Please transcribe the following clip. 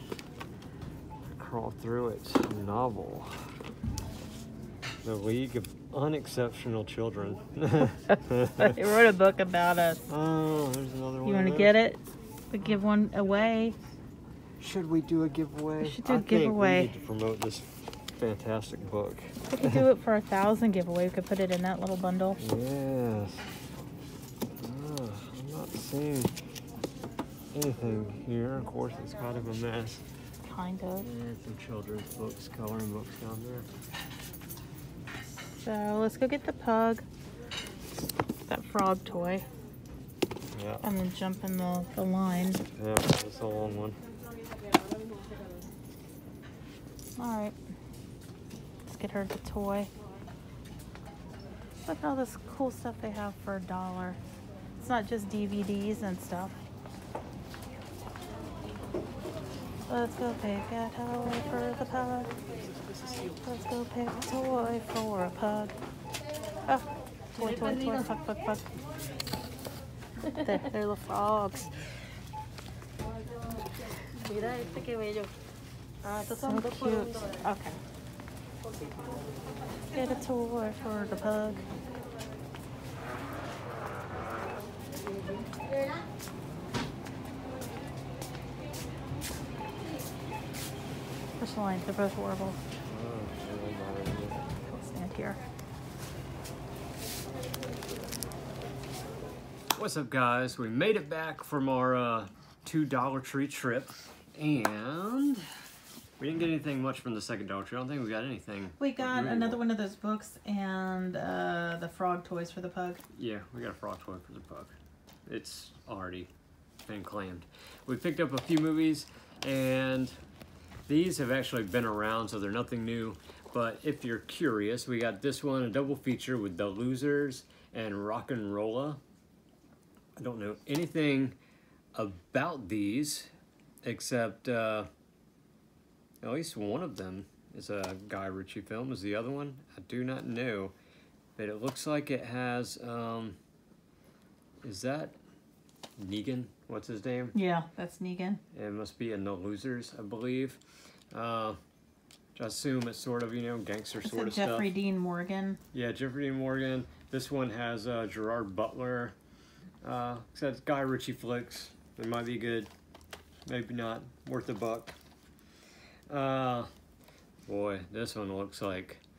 Crawl through it. Novel. The League of Unexceptional Children. he wrote a book about us. oh, there's another one. You want to get it? We give one away. Should we do a giveaway? We should do I a giveaway. Think we need to promote this fantastic book. We could do it for a thousand giveaway. We could put it in that little bundle. Yes. Ah, I'm not seeing anything here. Of course, it's kind of a mess. Kind of. And some children's books, coloring books down there. So let's go get the pug. That frog toy. Yeah, And then jump in the, the line. yeah, it's a long one. Alright. Let's get her the toy. Look at all this cool stuff they have for a dollar. It's not just DVDs and stuff. Let's go pick a toy for the pug. Let's go pick a toy for a pug. Oh, toy, toy, toy, pug, pug, pug. They're, they're the frogs. Mira este que bello. Ah, estos So son cute. Okay. Get a toy for the pug. Line. They're both horrible. I'll stand here. What's up, guys? We made it back from our uh, two Dollar Tree trip, and we didn't get anything much from the second Dollar Tree. I don't think we got anything. We got another one of those books and uh, the frog toys for the pug. Yeah, we got a frog toy for the pug. It's already been claimed. We picked up a few movies, and these have actually been around, so they're nothing new. But if you're curious, we got this one, a double feature with The Losers and Rock and Rolla. I don't know anything about these except uh, at least one of them is a Guy Ritchie film. Is the other one? I do not know, but it looks like it has. Um, is that Negan? What's his name? Yeah, that's Negan. It must be in The Losers, I believe. Uh, I assume it's sort of you know gangster It's sort of Jeffrey stuff. Jeffrey Dean Morgan. Yeah, Jeffrey Dean Morgan. This one has uh, Gerard Butler. Uh, it's Guy Ritchie flicks. It might be good, maybe not. Worth a buck. Uh, boy, this one looks like